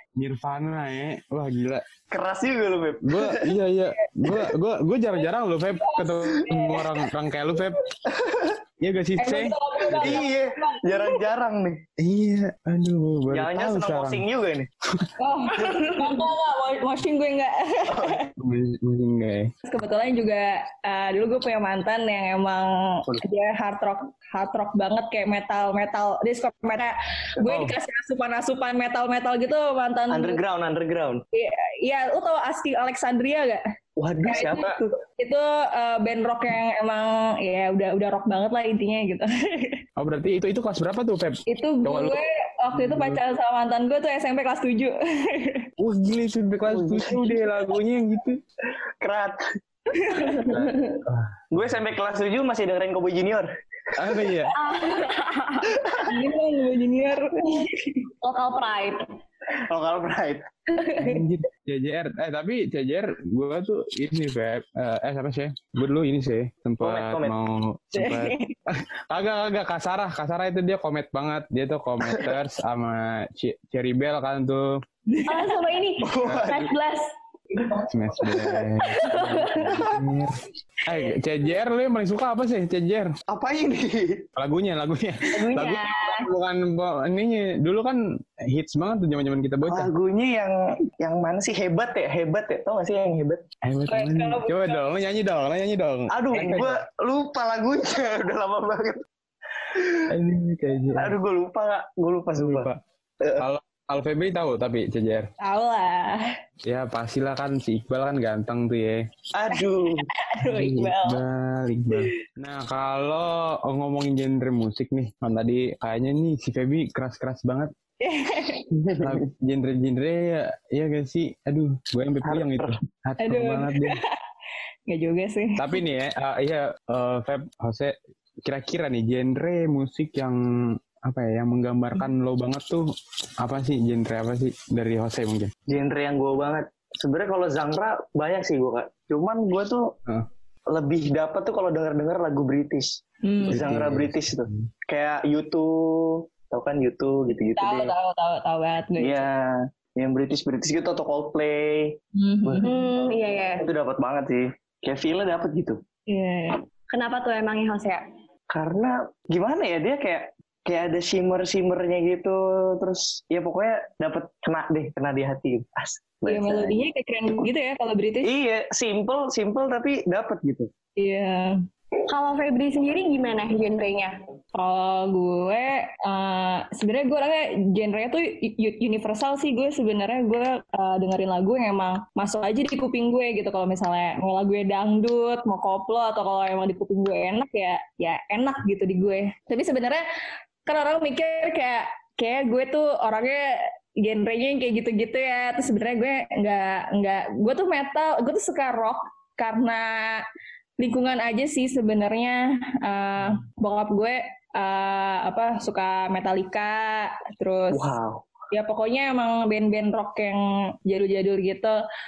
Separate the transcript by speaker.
Speaker 1: Nirvana ya wah gila
Speaker 2: Keras juga lu, Beb.
Speaker 1: gue iya iya gue gue gue jarang-jarang lu Feb ketemu orang orang kayak lu Feb iya gak sih
Speaker 3: Emang
Speaker 1: Ceng
Speaker 3: kita ngobrol banget.
Speaker 2: Iya, jarang-jarang nih.
Speaker 1: iya aduh baru
Speaker 2: Jangan-jangan
Speaker 1: tahu
Speaker 2: senang
Speaker 1: sekarang
Speaker 2: posing juga nih.
Speaker 3: oh nggak nggak, nggak washing gue nggak
Speaker 1: Mungkin nggak ya
Speaker 3: Terus kebetulan juga uh, dulu gue punya mantan yang emang dia hard rock hard rock banget kayak metal metal dia suka metal gue
Speaker 1: Oh.
Speaker 3: dikasih asupan asupan metal metal gitu mantan
Speaker 2: Underground, underground.
Speaker 3: Iya, iya, lu tau Asking Alexandria gak?
Speaker 2: Waduh, siapa tuh?
Speaker 3: Itu eh, band rock yang emang ya udah udah rock banget lah intinya gitu.
Speaker 1: oh berarti itu itu kelas berapa tuh Feb
Speaker 3: itu
Speaker 1: Cowok lu.
Speaker 3: gue waktu itu pacaran sama mantan gue tuh SMP kelas 7.
Speaker 1: Wah gila itu di kelas tujuh deh lagunya gitu.
Speaker 2: Kerat. Gue sampai kelas 7 masih dengerin Kobo Junior.
Speaker 1: Apa ya?
Speaker 3: Gila gue junior.
Speaker 4: Local pride.
Speaker 2: Local Pride.
Speaker 1: Anjir. CJR. Eh tapi CJR gue tuh ini Feb. Eh, eh siapa sih? Gue dulu ini sih. Tempat
Speaker 2: Komet, komet.
Speaker 1: mau sempat. Agak agak kasarah. Kasarah itu dia komet banget. Dia tuh kometers sama Ci- Cherry Bell kan tuh.
Speaker 4: Ah, sama ini, Smash Blast.
Speaker 1: Smash Bell. eh CJR lu yang paling suka apa sih CJR?
Speaker 2: Apa ini?
Speaker 1: Lagunya, lagunya.
Speaker 4: Lagunya.
Speaker 1: Bukan, bukan ini dulu kan hits banget tuh zaman-zaman kita bocah.
Speaker 2: Lagunya yang yang mana sih hebat ya? Hebat ya? Tau gak sih yang hebat?
Speaker 1: Ayo, temen. Coba dong, lo nyanyi dong, lo nyanyi dong.
Speaker 2: Aduh,
Speaker 1: Efek
Speaker 2: gue lupa lagunya. Udah lama banget.
Speaker 1: dong. Aduh, CJR.
Speaker 2: Aduh, gue lupa kak. Gue lupa sumpah. Eh,
Speaker 1: Lupa. Kalau kalau Febri tahu tapi CJR.
Speaker 3: Tau lah.
Speaker 1: Ya pastilah kan si Iqbal kan ganteng tuh ya.
Speaker 2: Aduh.
Speaker 3: Aduh, Oh,
Speaker 1: Iya.
Speaker 3: Iqbal.
Speaker 1: Iqbal, Iqbal. Nah kalau ngomongin genre musik nih, kan tadi kayaknya nih si Febri keras-keras banget. Lagu- Genre-genre ya, ya gak sih? Aduh, gue sampai puyeng itu. Hardcore
Speaker 3: Aduh.
Speaker 1: banget deh.
Speaker 3: Gak juga sih.
Speaker 1: Tapi nih ya, eh, iya eh, Feb, Jose, kira-kira nih genre musik yang apa ya yang menggambarkan lo banget tuh apa sih genre apa sih dari Jose mungkin?
Speaker 2: genre yang gue banget. Sebenarnya kalau genre banyak sih gue kak. Cuman gue tuh
Speaker 1: Heeh.
Speaker 2: lebih dapat tuh kalau denger-denger lagu British.
Speaker 3: Hmm.
Speaker 2: Genre British tuh. Kayak YouTube, tau kan YouTube gitu-gitu
Speaker 3: Tahu
Speaker 2: deh.
Speaker 3: tahu tahu tahu banget gue.
Speaker 2: Iya, yang British British gitu atau Coldplay
Speaker 3: Mhm.
Speaker 4: Hmm, iya, iya.
Speaker 2: itu dapat banget sih. Kayak feelnya dapat gitu.
Speaker 3: Iya.
Speaker 4: Kenapa tuh emangnya Hosea?
Speaker 2: Karena gimana ya dia kayak kayak ada shimmer shimmernya gitu. Terus ya pokoknya dapat kena deh, kena di hati. gitu. As,
Speaker 3: Iya,
Speaker 2: bahasa.
Speaker 3: melodinya kayak keren gitu ya kalau British.
Speaker 2: Iya, simple simple tapi dapat gitu.
Speaker 3: Iya.
Speaker 4: Kalau Febri sendiri gimana genrenya?
Speaker 3: Kalau gue, eh, sebenarnya gue orangnya genre tuh u- u- universal sih gue sebenarnya gue eh, dengerin lagu yang emang masuk aja di kuping gue gitu. Kalau misalnya mau lagu dangdut, mau koplo atau kalau emang di kuping gue enak ya, ya enak gitu di gue. Tapi sebenarnya kan orang mikir kayak kayak gue tuh orangnya genrenya yang kayak gitu-gitu ya. Terus sebenarnya gue nggak nggak gue tuh metal, gue tuh suka rock karena lingkungan aja sih sebenarnya eh bokap gue eh, apa suka Metallica terus
Speaker 2: Wow.
Speaker 3: ya pokoknya emang band-band rock yang jadul-jadul gitu.